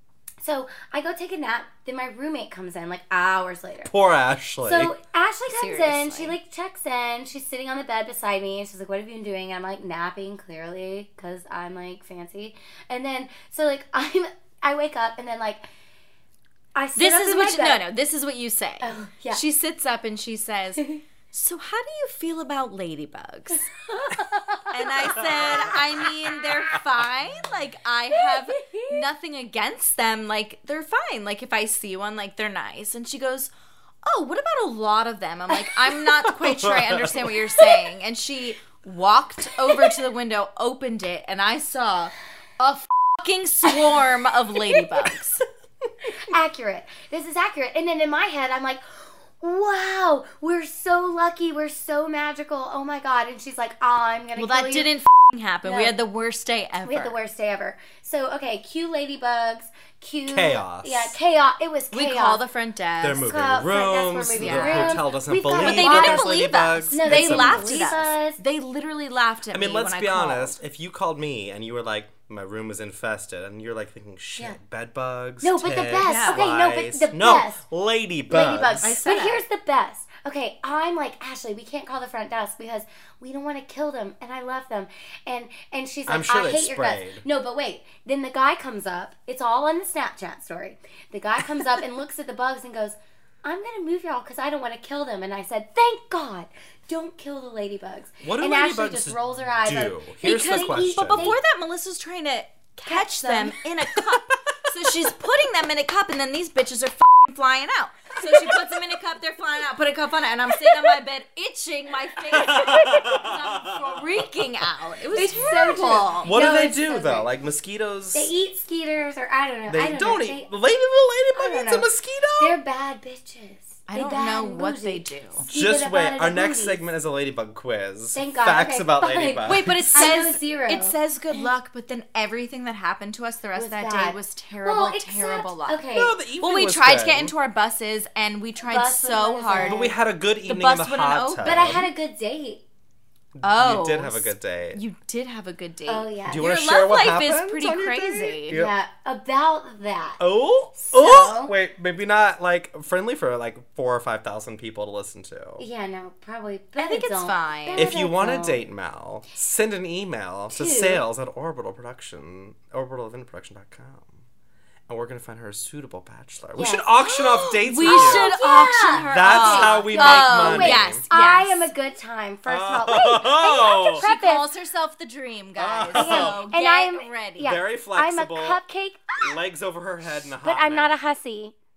So I go take a nap. Then my roommate comes in like hours later. Poor Ashley. So Ashley comes in. Seriously. She like checks in. She's sitting on the bed beside me, and she's like, "What have you been doing?" And I'm like napping clearly because I'm like fancy. And then so like I'm I wake up and then like I sit This up is in my what you, no bed. Oh, no. This is what you say. yeah. She sits up and she says, "So how do you feel about ladybugs?" and I said, "I mean, they're fine. Like I have nothing against them. Like they're fine. Like if I see one, like they're nice." And she goes. Oh, what about a lot of them? I'm like, I'm not quite sure I understand what you're saying. And she walked over to the window, opened it, and I saw a fucking swarm of ladybugs. accurate. This is accurate. And then in my head, I'm like, wow, we're so lucky. We're so magical. Oh my God. And she's like, oh, I'm going to Well, kill that you. didn't fing happen. We No. had the worst day ever. We had the worst day ever. So, okay, cue ladybugs, cue. Chaos. Yeah, chaos. It was We chaos. call the front desk. they're moving Well, that's where rooms. moving The rooms. hotel doesn't We've got believe a But they lot that didn't of there's believe ladybugs. us. No, they It's a- laughed believe at us. us. They literally laughed at I me. mean, let's when be called. honest. If you called me and you were like, "My room is infested," and you're like thinking, "Shit, Yeah. bed bugs." No, but the ticks, best. Okay, no, but flies." the no, best. ladybugs. ladybugs. said but it. here's the best. Okay, I'm like Ashley. We can't call the front desk because we don't want to kill them, and I love them. And and she's like, I'm sure I they hate your guts. sprayed. No, but wait. Then the guy comes up. It's all on the Snapchat story. The guy comes up and looks at the bugs and goes, "I'm gonna move y'all because I don't want to kill them." And I said, "Thank God, don't kill the ladybugs." What do and Ashley ladybugs just rolls her eyes. do? like, Here's the because they eat- question. But before that, Melissa's trying to catch them in a cup. so she's putting them in a cup, and then these bitches are fing flying out. So she puts them in a cup. They're flying out. Put a cup on it, and I'm sitting on my bed, itching my face. 'cause I'm freaking out. It was It's so terrible. true. What No, do they it's do so though? great. Like mosquitoes. they eat skeeters, or I don't know. They I don't, don't know. eat. They- Lady, little don't ladybug eats a know. mosquito. They're bad bitches. I They don't bad know and what bougie. they do. Stupid Just wait. about it Our in next movies. segment is a ladybug quiz. Thank God, Facts okay, about fine. ladybugs. Wait, but it I know says zero. It says good luck, but then everything that happened to us the rest Was of that bad. day was terrible, Well, except- terrible luck. okay. No, the evening Well, we was tried to good. get into our buses, and we tried Bus was so amazing. hard. But We had a good evening bus in the wouldn't hot open. tub. But I had a good date. oh, You did have a good day. You did have a good date. Oh yeah. Do you Your want to share love what life happened? is pretty on your date? crazy. Yeah. yeah. About that. Oh, oh, wait, maybe not like friendly for like four or five thousand people to listen to. Yeah. No. Probably. Better think it's don't. fine. Better If you don't want to go. date Mal, send an email to To- sales at orbital production, orbitaleventproduction.com. And we're going to find her a suitable bachelor. We Yes. should auction off dates. We now. should yeah. auction her. That's off. how we Oh, make money. Wait, Yes, yes. I am a good time. First of all, wait. and you have Oh. to She preface. calls herself the dream, guys. Oh. So and get I am ready. yeah, Very flexible. I'm a cupcake, Legs over her head and a hot but I'm not mess. a hussy.